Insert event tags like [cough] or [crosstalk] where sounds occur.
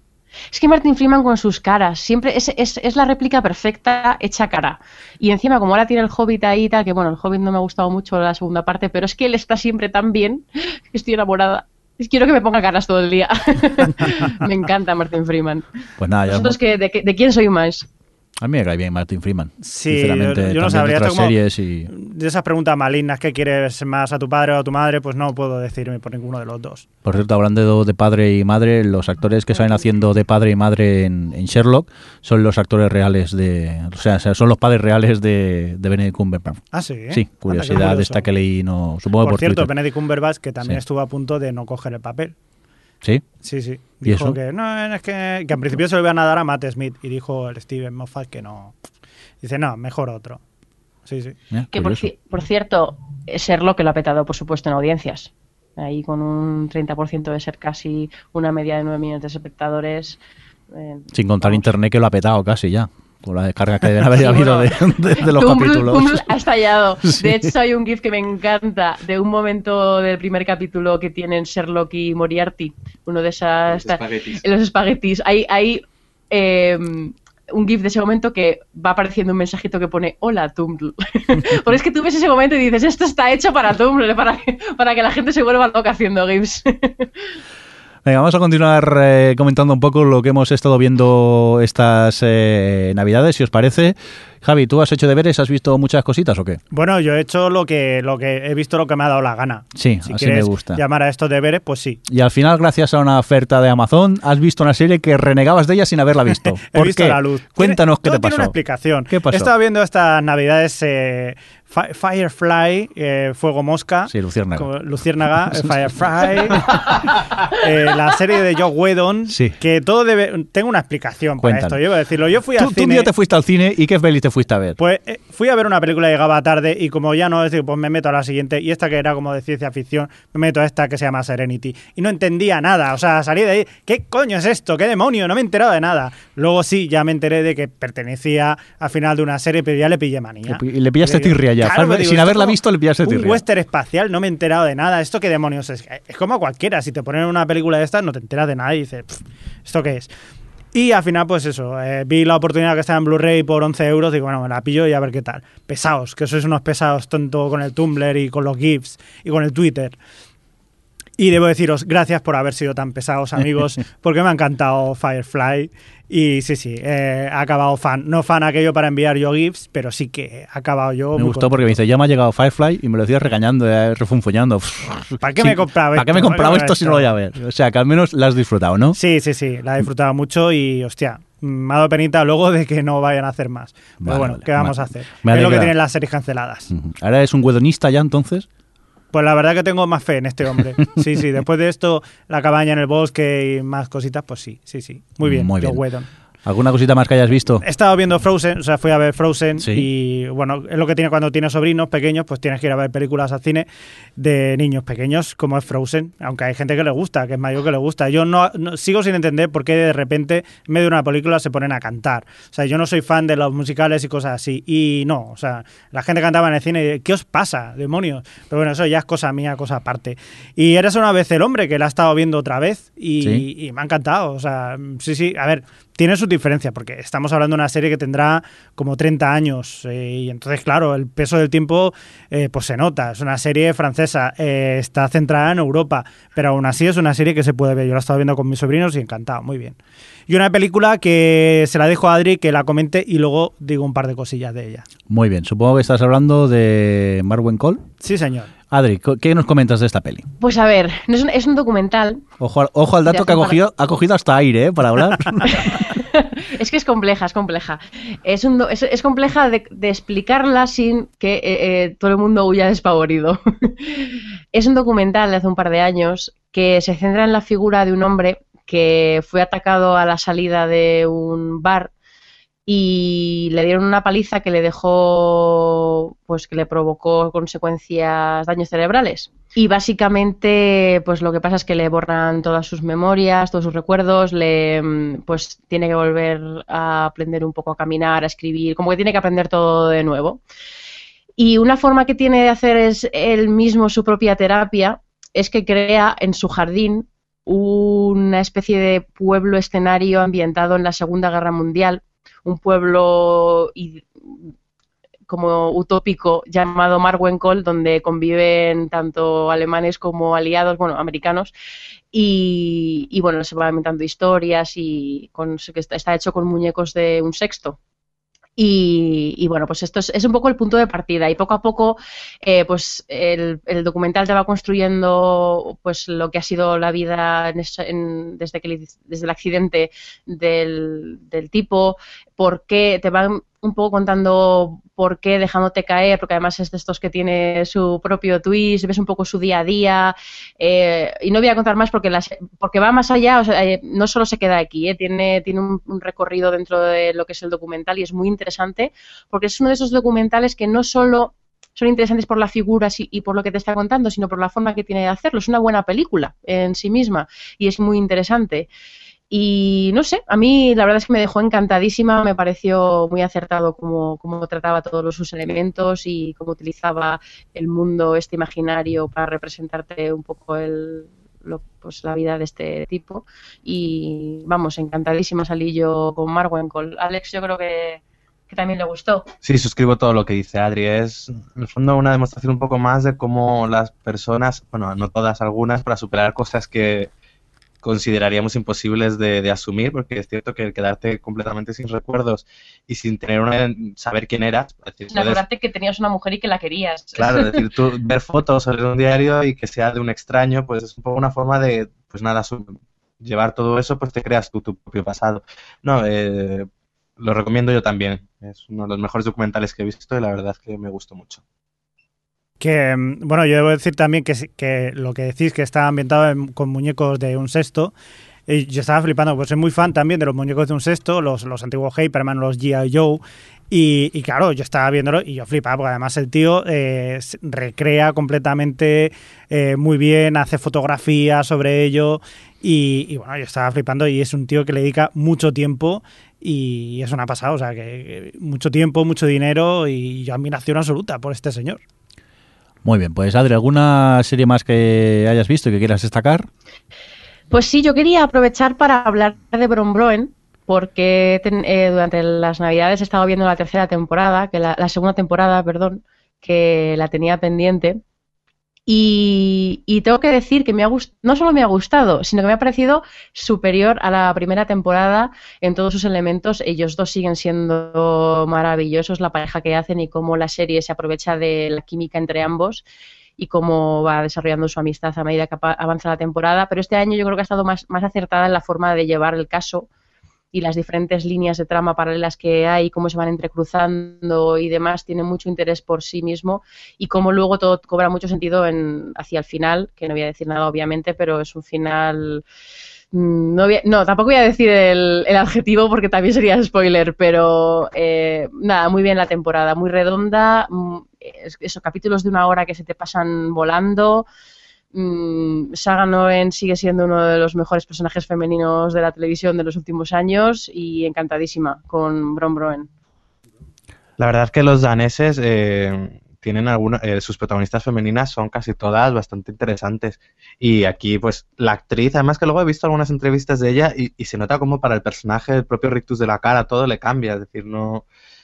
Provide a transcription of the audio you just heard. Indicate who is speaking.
Speaker 1: Es que Martin Freeman con sus caras, siempre es, es, es, la réplica perfecta hecha cara. Y encima, como ahora tiene el Hobbit ahí y tal, que bueno, el Hobbit no me ha gustado mucho la segunda parte, pero es que él está siempre tan bien que estoy enamorada. Quiero que me ponga caras todo el día. [laughs] me encanta Martin Freeman.
Speaker 2: Pues nada, ya.
Speaker 1: ¿Vosotros que, de, de, quién soy más?
Speaker 2: A mí me cae bien Martin Freeman.
Speaker 3: Sí, sinceramente, yo no sabría.
Speaker 2: De, series y...
Speaker 3: de esas preguntas malignas, ¿qué quieres más a tu padre o a tu madre? Pues no puedo decirme por ninguno de los dos.
Speaker 2: Por cierto, hablando de padre y madre, los actores que salen haciendo de padre y madre en, en Sherlock son los actores reales de... O sea, son los padres reales de, de Benedict Cumberbatch.
Speaker 3: Ah, sí. ¿eh?
Speaker 2: Sí, curiosidad esta que leí, no, supongo
Speaker 3: por,
Speaker 2: por
Speaker 3: cierto,
Speaker 2: Twitter.
Speaker 3: Benedict Cumberbatch, que también sí. estuvo a punto de no coger el papel.
Speaker 2: ¿Sí?
Speaker 3: Sí, sí. Dijo que no, es que, que al principio se lo iban a dar a Matt Smith y dijo el Steven Moffat que no. Dice, no, mejor otro. Sí, sí.
Speaker 1: Que por, por, cierto, Sherlock que lo ha petado, por supuesto, en audiencias. Ahí con un 30% de ser casi una media de 9 millones de espectadores.
Speaker 2: Eh, Sin contar vamos. internet que lo ha petado casi ya. Con la descarga que deben haber [laughs] sí, habido de, de, de, los
Speaker 1: Tumblr,
Speaker 2: capítulos.
Speaker 1: Tumblr ha estallado. [laughs] Sí. De hecho, hay un GIF que me encanta de un momento del primer capítulo que tienen Sherlock y Moriarty. Uno de esas.
Speaker 4: Los espaguetis.
Speaker 1: Los espaguetis. Hay. hay eh, un GIF de ese momento que va apareciendo un mensajito que pone Hola Tumblr. [laughs] Porque es que tú ves ese momento y dices, esto está hecho para Tumblr, para que, para que la gente se vuelva loca haciendo GIFs.
Speaker 2: Venga, vamos a continuar eh, comentando un poco lo que hemos estado viendo estas eh, navidades, si os parece. Javi, ¿tú has hecho deberes? ¿Has visto muchas cositas o qué?
Speaker 3: Bueno, yo he hecho lo que, lo que he visto lo que me ha dado la gana.
Speaker 2: Sí,
Speaker 3: si
Speaker 2: así me gusta.
Speaker 3: llamar a estos deberes, pues sí.
Speaker 2: Y al final, gracias a una oferta de Amazon, has visto una serie que renegabas de ella sin haberla visto. [laughs]
Speaker 3: he
Speaker 2: ¿Por
Speaker 3: visto
Speaker 2: qué?
Speaker 3: la luz.
Speaker 2: Cuéntanos qué te pasó.
Speaker 3: Tiene una explicación.
Speaker 2: ¿Qué pasó?
Speaker 3: He estado viendo estas navidades eh, Firefly, eh, Fuego Mosca.
Speaker 2: Sí, Luciérnaga.
Speaker 3: Luciérnaga, eh, Firefly. [laughs] eh, la serie de Joe Whedon.
Speaker 2: Sí.
Speaker 3: Que todo debe. Tengo una explicación para esto. Yo voy a decirlo. Yo fui
Speaker 2: ¿Tú,
Speaker 3: al cine.
Speaker 2: Tú un día te fuiste al cine y qué feliz te fuiste a ver.
Speaker 3: Pues eh, fui a ver una película, llegaba tarde y como ya no, es decir, pues me meto a la siguiente. Y esta que era como de ciencia ficción, me meto a esta que se llama Serenity. Y no entendía nada. O sea, salí de ahí. ¿Qué coño es esto? ¿Qué demonio? No me he enterado de nada. Luego sí, ya me enteré de que pertenecía al final de una serie, pero ya le pillé manía.
Speaker 2: Y le pillaste tirria ya.
Speaker 3: Claro,
Speaker 2: Sin haberla visto, le tirria.
Speaker 3: Un western espacial, no me he enterado de nada. ¿Esto qué demonios es? Es como cualquiera. Si te ponen una película de estas, no te enteras de nada y dices, ¿esto qué es? Y al final, pues eso, eh, vi la oportunidad que estaba en Blu-ray por 11 euros. Digo, bueno, me la pillo y a ver qué tal. Pesados, que sois unos pesados tanto con el Tumblr y con los GIFs y con el Twitter. Y debo deciros gracias por haber sido tan pesados, amigos, [laughs] porque me ha encantado Firefly. Y sí, sí, eh, ha acabado fan. No fan aquello para enviar yo GIFs, pero sí que ha acabado yo.
Speaker 2: Me gustó porque me dice, ya me ha llegado Firefly y me lo decía regañando, eh, refunfuñando.
Speaker 3: ¿Para qué sí, me compraba
Speaker 2: ¿Para qué me compraba esto, esto si no lo voy a ver? O sea, que al menos la has disfrutado, ¿no?
Speaker 3: Sí, sí, sí, la he disfrutado mucho y, hostia, me ha dado penita luego de que no vayan a hacer más. Pero vale, bueno, ¿qué vamos
Speaker 2: vale.
Speaker 3: a hacer? es lo que tienen las series canceladas.
Speaker 2: Uh -huh. ¿Ahora es un wedonista ya entonces?
Speaker 3: Pues la verdad que tengo más fe en este hombre. [laughs] Sí, sí, después de esto, la cabaña en el bosque y más cositas, pues sí, sí, sí. Muy bien,
Speaker 2: Muy
Speaker 3: Joe
Speaker 2: bien.
Speaker 3: Whedon.
Speaker 2: ¿Alguna cosita más que hayas visto?
Speaker 3: He estado viendo Frozen, o sea, fui a ver Frozen
Speaker 2: Sí.
Speaker 3: y bueno, es lo que tiene cuando tienes sobrinos pequeños, pues tienes que ir a ver películas al cine de niños pequeños, como es Frozen, aunque hay gente que le gusta, que es mayor que le gusta. Yo no, no- sigo sin entender por qué de repente en medio de una película se ponen a cantar. O sea, yo no soy fan de los musicales y cosas así. Y no, o sea, la gente cantaba en el cine ¿qué os pasa, demonios? Pero bueno, eso ya es cosa mía, cosa aparte. Y eres una vez el hombre que la ha estado viendo otra vez y,
Speaker 2: Sí.
Speaker 3: y me ha encantado. O sea, sí, sí, a ver, tiene sus diferencias porque estamos hablando de una serie que tendrá como 30 años eh, y entonces, claro, el peso del tiempo eh, pues se nota. Es una serie francesa, eh, está centrada en Europa, pero aún así es una serie que se puede ver. Yo la he estado viendo con mis sobrinos y encantado, muy bien. Y una película que se la dejo a Adri que la comente y luego digo un par de cosillas de ella.
Speaker 2: Muy bien, supongo que estás hablando de Marwen Cole.
Speaker 3: Sí, señor.
Speaker 2: Adri, ¿qué nos comentas de esta peli?
Speaker 1: Pues a ver, no es, un, es un documental.
Speaker 2: Ojo, al- ojo al dato que ha
Speaker 1: para-
Speaker 2: cogido, ha cogido hasta aire ¿eh? para hablar. [laughs] [laughs]
Speaker 1: es que es compleja, es compleja. Es, compleja de, de explicarla sin que eh, eh, todo el mundo huya despavorido. [laughs] es un documental de hace un par de años que se centra en la figura de un hombre que fue atacado a la salida de un bar y le dieron una paliza que le dejó, pues que le provocó consecuencias, daños cerebrales. Y básicamente, pues lo que pasa es que le borran todas sus memorias, todos sus recuerdos, le, mm, pues tiene que volver a aprender un poco a caminar, a escribir, como que tiene que aprender todo de nuevo. Y una forma que tiene de hacer es él mismo su propia terapia es que crea en su jardín una especie de pueblo escenario ambientado en la Segunda Guerra Mundial, un pueblo como utópico llamado Marwencol, donde conviven tanto alemanes como aliados, bueno, americanos, y, bueno, se van inventando historias y con, que está hecho con muñecos de un sexto. Y, bueno, pues esto es, es, un poco el punto de partida. Y poco a poco eh, pues el, el, documental te va construyendo pues lo que ha sido la vida en en, desde, que, desde el accidente del, del tipo, por qué te van un poco contando por qué dejándote caer, porque además es de estos que tiene su propio twist, ves un poco su día a día, eh, y no voy a contar más porque, las, porque va más allá, o sea, eh, no solo se queda aquí, eh, tiene, tiene un, recorrido dentro de lo que es el documental y es muy interesante, porque es uno de esos documentales que no solo son interesantes por las figuras y, y, por lo que te está contando, sino por la forma que tiene de hacerlo. Es una buena película en sí misma y es muy interesante. Y no sé, a mí la verdad es que me dejó encantadísima, me pareció muy acertado cómo, cómo trataba todos sus elementos y cómo utilizaba el mundo, este imaginario, para representarte un poco el, lo, pues, la vida de este tipo. Y vamos, encantadísima salí yo con Marwencol. Alex, yo creo que, que también le gustó.
Speaker 5: Sí, suscribo todo lo que dice Adri. Es, en el fondo, una demostración un poco más de cómo las personas, bueno, no todas, algunas, para superar cosas que consideraríamos imposibles de, de, asumir, porque es cierto que quedarte completamente sin recuerdos y sin tener una saber quién eras. Decir,
Speaker 1: Acordarte que tenías una mujer y que la querías.
Speaker 5: Claro, es decir, tú [laughs] ver fotos o leer un diario y que sea de un extraño, pues es un poco una forma de, pues nada, llevar todo eso, pues te creas tú tu propio pasado. No, eh, lo recomiendo yo también. Es uno de los mejores documentales que he visto y la verdad es que me gustó mucho.
Speaker 3: Que, bueno, yo debo decir también que, lo que decís que está ambientado en, con muñecos de un sexto. Y yo estaba flipando, pues soy muy fan también de los muñecos de un sexto, los, los antiguos Hyperman, los G.I. Joe. Y, y, claro, yo estaba viéndolo y yo flipaba, porque además el tío eh, recrea completamente eh, muy bien, hace fotografías sobre ello. Y, y, bueno, yo estaba flipando y es un tío que le dedica mucho tiempo y es una pasada, o sea, que, que mucho tiempo, mucho dinero y yo admiración absoluta por este señor.
Speaker 2: Muy bien, pues Adri, ¿alguna serie más que hayas visto y que quieras destacar?
Speaker 1: Pues sí, yo quería aprovechar para hablar de Brombroen, porque eh, durante las Navidades he estado viendo la tercera temporada, que la, la segunda temporada, perdón, que la tenía pendiente. Y, y, tengo que decir que me ha no solo me ha gustado, sino que me ha parecido superior a la primera temporada en todos sus elementos. Ellos dos siguen siendo maravillosos, la pareja que hacen y cómo la serie se aprovecha de la química entre ambos y cómo va desarrollando su amistad a medida que avanza la temporada. Pero este año yo creo que ha estado más, más acertada en la forma de llevar el caso y las diferentes líneas de trama paralelas que hay, cómo se van entrecruzando y demás, tiene mucho interés por sí mismo y cómo luego todo cobra mucho sentido en, hacia el final, que no voy a decir nada obviamente, pero es un final Mm, no, no, tampoco voy a decir el, adjetivo porque también sería spoiler, pero eh, nada, muy bien la temporada, muy redonda, mm, esos capítulos de una hora que se te pasan volando. Mm, Saga Noen sigue siendo uno de los mejores personajes femeninos de la televisión de los últimos años y encantadísima con Bron Broen.
Speaker 5: La verdad es que los daneses eh, tienen algunas, eh, sus protagonistas femeninas son casi todas bastante interesantes. Y aquí, pues, la actriz, además que luego he visto algunas entrevistas de ella y, se nota como para el personaje, el propio rictus de la cara, todo le cambia. Es decir, no,